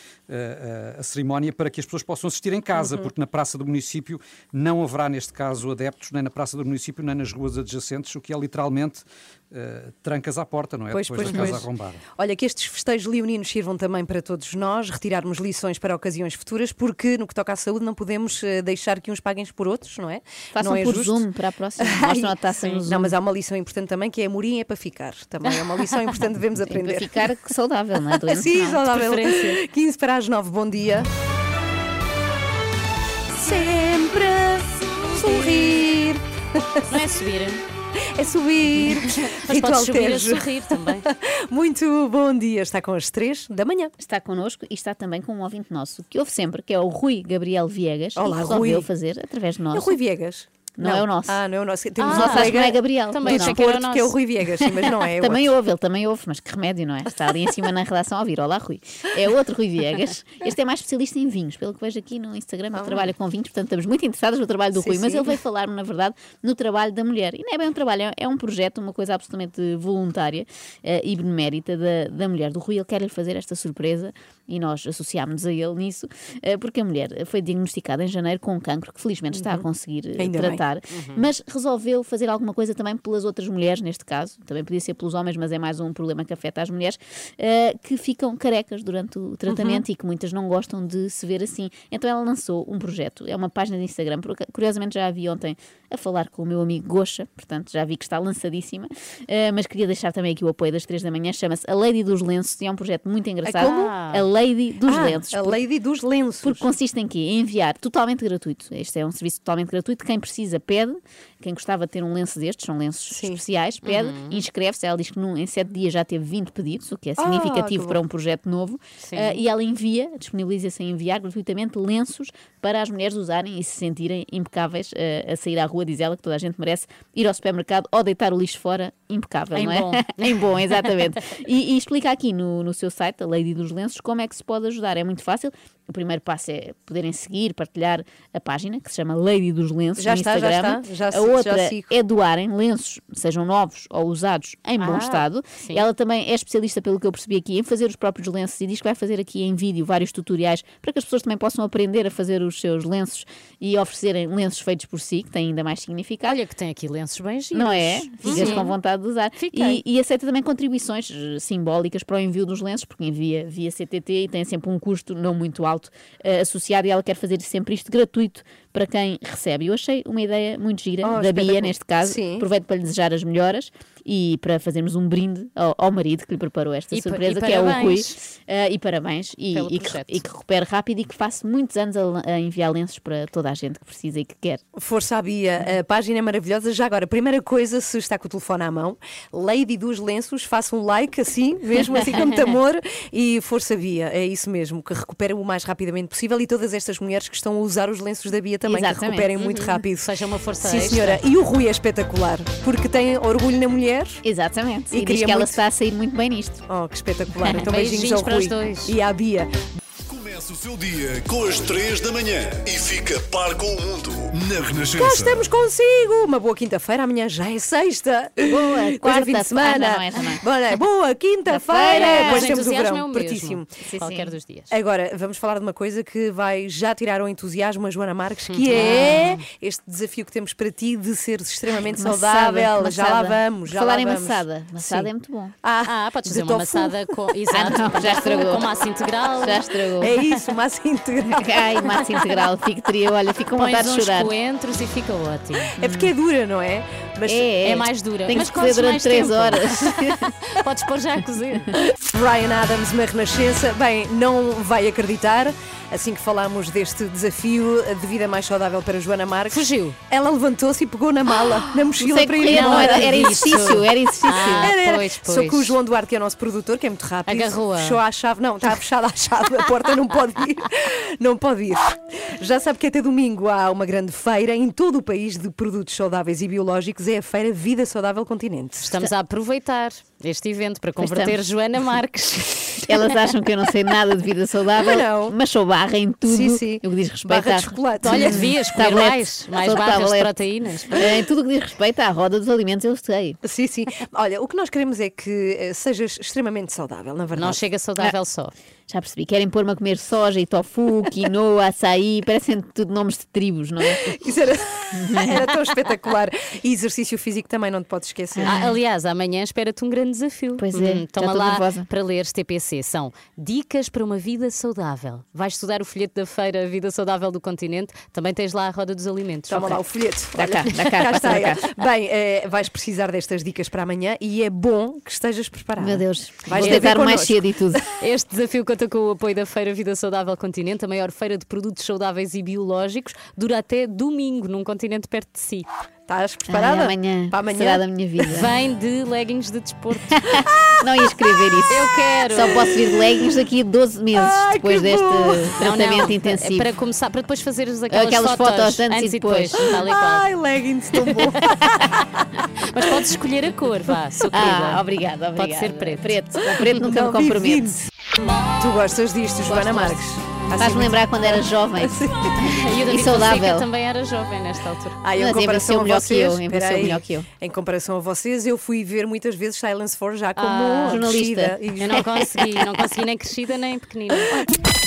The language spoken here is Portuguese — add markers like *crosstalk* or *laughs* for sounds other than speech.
a, a cerimónia para que as pessoas possam assistir em casa, Uhum. porque na Praça do Município não haverá, neste caso, adeptos, nem na Praça do Município, nem nas ruas adjacentes, o que é literalmente eh, trancas à porta, não é? Pois, Depois pois, da casa pois. arrombada. Olha, que estes festejos leoninos sirvam também para todos nós, retirarmos lições para ocasiões futuras, porque no que toca à saúde não podemos eh, deixar que uns paguem por outros, não é? Façam não é por justo. Zoom para a próxima. *laughs* Mostram a taça no Zoom. Não, mas há uma lição importante também que é amorim é para ficar. Também é uma lição importante *laughs* devemos aprender. para ficar saudável, não é? Doente, Sim, não. saudável. De preferência. 15 para as 9, bom dia. Sempre a sorrir. Não é subir. *laughs* É subir. Mas *laughs* Ritual podes subir a Tejo. sorrir também. *laughs* Muito bom dia. Está com as 3 da manhã. Está connosco e está também com um ouvinte nosso que ouve sempre, que é o Rui Gabriel Viegas. Olá, e resolveu Rui. fazer através de nós. É o Rui Viegas. Não, é o nosso. Ah, não é o nosso. Temos Ah, sabes que colega não é Gabriel. também Não. do desporto, que é o Rui Viegas, sim, mas não é. é *laughs* o também outro. ouve, ele também ouve, mas que remédio, não é? Está ali em cima na redação a ouvir. Olá, Rui. É outro Rui Viegas. Este é mais especialista em vinhos, pelo que vejo aqui no Instagram, ele trabalha com vinhos, portanto estamos muito interessados no trabalho do Ah. Sim, Rui, mas sim. ele veio falar-me, na verdade, no trabalho da mulher. E não é bem um trabalho, é- é um projeto, uma coisa absolutamente voluntária eh, e benemérita da, da mulher do Rui. Ele quer lhe fazer esta surpresa e nós associámos-nos a ele nisso, eh, porque a mulher foi diagnosticada em janeiro com um cancro que felizmente está a Uhum. conseguir eh, Ainda tratar, Uhum. mas resolveu fazer alguma coisa também pelas outras mulheres, neste caso, também podia ser pelos homens, mas é mais um problema que afeta as mulheres, eh, que ficam carecas durante o tratamento Uhum. e que muitas não gostam de se ver assim. Então ela lançou um projeto, é uma página de Instagram, curiosamente já a vi ontem a falar com o meu amigo Gocha, portanto já vi que está lançadíssima, eh, mas queria deixar também aqui o apoio das três da manhã, chama-se A Lady dos Lenços e é um projeto muito engraçado. como? A Lady dos Ah, Lenços. a Lady dos Lenços. Porque consiste em quê? Em enviar totalmente gratuito. Este é um serviço totalmente gratuito. Quem precisa pede. Quem gostava de ter um lenço destes, são lenços especiais, pede, Uhum. inscreve-se. Ela diz que num, em 7 dias já teve 20 pedidos, o que é Ah, significativo que para um projeto novo. Sim. Ah, e ela envia, disponibiliza-se a enviar gratuitamente lenços para as mulheres usarem e se sentirem impecáveis ah, a sair à rua. Diz ela que toda a gente merece ir ao supermercado ou deitar o lixo fora impecável, Em não é? bom. *laughs* em bom, exatamente. E, e explica aqui no, no seu site, a Lady dos Lenços, como é que se pode ajudar. É muito fácil. O primeiro passo é poderem seguir, partilhar a página, que se chama Lady dos Lenços Já no está, já Instagram. está, já a já outra é doarem lenços, sejam novos ou usados, em bom Ah, estado. sim. Ela também é especialista, pelo que eu percebi aqui, em fazer os próprios lenços e diz que vai fazer aqui em vídeo vários tutoriais para que as pessoas também possam aprender a fazer os seus lenços e oferecerem lenços feitos por si, que têm ainda mais significado. Olha que tem aqui lenços bem giros. Não é? Ficas Sim. com vontade de usar. E, e aceita também contribuições eh, simbólicas para o envio dos lenços, porque envia via CTT e tem sempre um custo não muito alto eh, associado e ela quer fazer sempre isto gratuito para quem recebe. Eu achei uma ideia muito gira, Oh, da Bia neste caso. Sim. Aproveito para lhe desejar as melhoras e para fazermos um brinde ao, ao marido que lhe preparou esta E surpresa, que é o Rui. Eh, e parabéns. E, e que, e que recupere rápido e que faça muitos anos a, a enviar lenços para toda a gente que precisa e que quer. Força à Bia, a página é maravilhosa. Já agora, primeira coisa, se está com o telefone à mão, Lady dos Lenços, faça um like assim, *laughs* mesmo assim com muito amor. E força Bia, é isso mesmo, que recupere o mais rapidamente possível. E todas estas mulheres que estão a usar os lenços da Bia também, que Exatamente. recuperem muito Uhum. rápido. Seja uma força Sim, extra. senhora. E o Rui é espetacular, porque tem orgulho na mulher. Exatamente. E E, diz que ela muito- está a sair muito bem nisto. Oh, que espetacular. *laughs* Então beijinhos, Beijinhos ao para Rui os dois. e à Bia. Começa o seu dia com as 3 da manhã e fica par com o mundo na Renascença. Cá estamos consigo! Uma boa quinta-feira, amanhã já é sexta. Boa quarta- fim de Ah, semana. não é, não é. Boa, boa quinta-feira! O temos o entusiasmo verão, é o pertíssimo. Sim, Qualquer sim. dos dias. Agora, vamos falar de uma coisa que vai já tirar o entusiasmo a Joana Marques, que é este desafio que temos para ti de seres extremamente Maçada, saudável. Já lá vamos, já Falar lá em vamos. maçada. Maçada Sim. é muito bom. Ah, podes de fazer uma tofu. maçada com. *laughs* Exato. Ah, já estragou. Com massa integral. Já estragou. É isso, massa integral. *laughs* Ai, massa integral, fico tria, olha, fico com Pões vontade de uns chorar. coentros e fica ótimo. É porque é dura, não é? Mas É, É mais dura. Tem que mas cozer durante mais 3 tempo. horas. *laughs* Podes pôr já a cozer. Ryan Adams na Renascença. Bem, não vai acreditar. Assim que falámos deste desafio de vida mais saudável para Joana Marques. Fugiu. Ela levantou-se e pegou na mala, *gasps* na mochila Sei para ir não, embora. era, era exercício, era exercício. Ah, Era, era. pois, Só pois. que o João Duarte, que é o nosso produtor, que é muito rápido, Agarrou-a. fechou a chave. Não, está fechada a chave, a porta não pode ir. Não pode ir. Já sabe que até domingo há uma grande feira em todo o país de produtos saudáveis e biológicos. É a feira Vida Saudável Continente. Estamos a aproveitar este evento para converter. Joana Marques. *laughs* Elas acham que eu não sei nada de vida saudável, Não. mas sou barra em tudo Sim, sim. o que diz respeito Barra à de chocolate. Olha, devias comer mais, mais barras de tablete. proteínas. Em tudo o que diz respeito à roda dos alimentos, eu sei. Sim, sim. Olha, o que nós queremos é que eh, sejas extremamente saudável, na verdade. Não chega saudável só. Já percebi, querem pôr-me a comer soja e tofu, quinoa, *laughs* açaí, parecem tudo nomes de tribos, não é? Isso era, *laughs* era tão espetacular. E exercício físico também não te podes esquecer. Ah, aliás, amanhã espera-te um grande desafio. Pois é, Hum, Toma estou lá nervosa. para leres TPC. São Dicas para uma Vida Saudável. Vais estudar o folheto da feira Vida Saudável do Continente. Também tens lá a Roda dos Alimentos. Toma lá o folheto. Dá cá, dá cá, passa está cá. ele. Bem, eh, vais precisar destas dicas para amanhã e é bom que estejas preparado. Meu Deus, Vais vou deitar mais cedo e tudo. Este desafio conta com o apoio da Feira Vida Saudável Continente, a maior feira de produtos saudáveis e biológicos. Dura até domingo, num continente perto de si. Estás preparada? Ai, amanhã, Para amanhã? será da minha vida. Vem de leggings de desporto. *laughs* Não ia escrever isso. Eu quero. Só posso vir de leggings daqui a 12 meses, Ai, depois deste bom. tratamento É intensivo. para começar, para depois fazeres aquelas, Aquelas fotos antes e depois. e qual. Ai, leggings, tão bom. *laughs* Mas podes escolher a cor, vá. Ah, obrigada, obrigada. Pode ser preto. Preto, com preto nunca me Não, comprometo. Tu gostas disto, Joana Marques? Assim, Faz-me lembrar quando era jovem E o David e saudável. Fonseca também era jovem nesta altura. Ah, em Mas comparação a melhor que vocês, eu, envelheceu espera aí. melhor que eu. Em comparação a vocês, eu fui ver muitas vezes Silence 4 já como Ah, jornalista. crescida. E- Eu não consegui, não consegui nem crescida nem pequenina. Wake